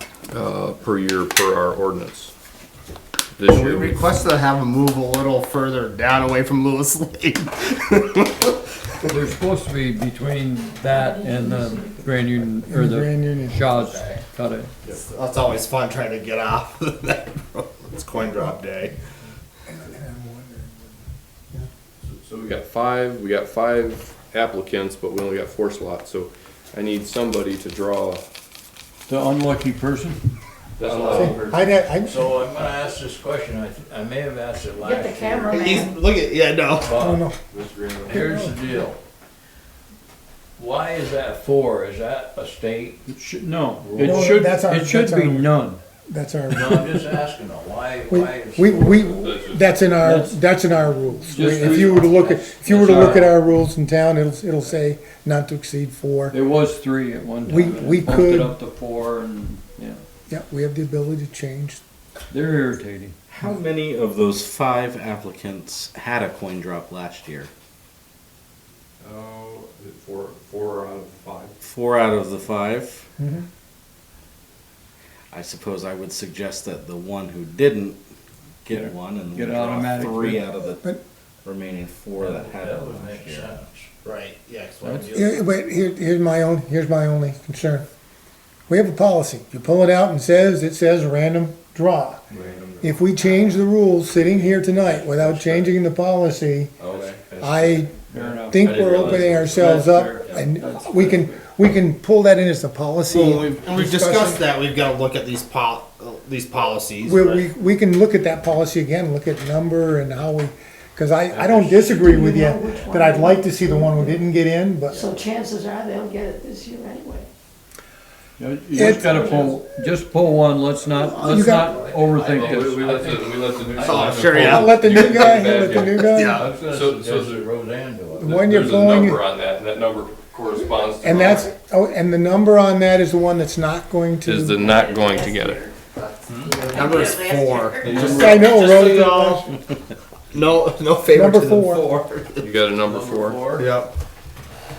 uh, per year per our ordinance. This We year, we- requested to have them move a little further down away from Lewis Lake. They're supposed to be between that and the Grand Union, or Grand the Union. Shaw's cut it. That's always fun trying to get off that road. It's coin drop day. so we got five, we got five applicants, but we only got four slots, so I need somebody to draw. The unlucky person? That's I'd, I'd, So I'm gonna ask this question, I, th- I may have asked it last year. Get the cameraman. look at, yeah, no. oh no, But here's the deal. Why is that four? Is that a state? It should, no, No, it should, that's our- it should that's be our- none. that's our, No, I'm just asking though, why, why is? we, four? we, that's in our, that's in our rules. Just- If you were to look at, if you were to That's our- look at our rules in town, it'll, it'll say not to exceed four. There was three at one time. We- and we they bumped could- it up to four and, yeah, Yeah, we have the ability to change. they're irritating. How many of those five applicants had a coin drop last year? Oh, four, four out of five. Four out of the 5 I suppose I would suggest that the one who didn't get Get- one and get we draw automatic. three out of the But- remaining four that had That it would make last year. sense. Right, yeah. 'cause when you- Here, wait, here, here's my own, here's my only concern. We have a policy. You pull it out and says, it says random draw. If we change the rules sitting here tonight without changing the policy, Okay. I Fair enough. think I didn't we're realize opening that. ourselves up, and we can, we can pull that in as a policy. Well, we've, and we've discussed discussion. that. We've got to look at these pol, uh, these policies. We, but- we, we can look at that policy again, look at number and how we, cause I, I don't disagree with you, that I'd like to see the one who didn't get in, but So chances are they'll get it this year anyway. You just gotta pull, just pull one, let's not, You let's got- not overthink We, we this. let the, we let the new. Oh, slot sure, I'll yeah. let the new guy, let the new guy. I was gonna So- so suggest the- that Roseanne do it. The one you're There's a pulling, Number on that, and that number corresponds to. and mine. that's, oh, and the number on that is the one that's not going Is the to, not going to get it. Number is four. I know, Just so Rose. uh, you know, No, no favor Number to them four. four. You got a number four? Yep.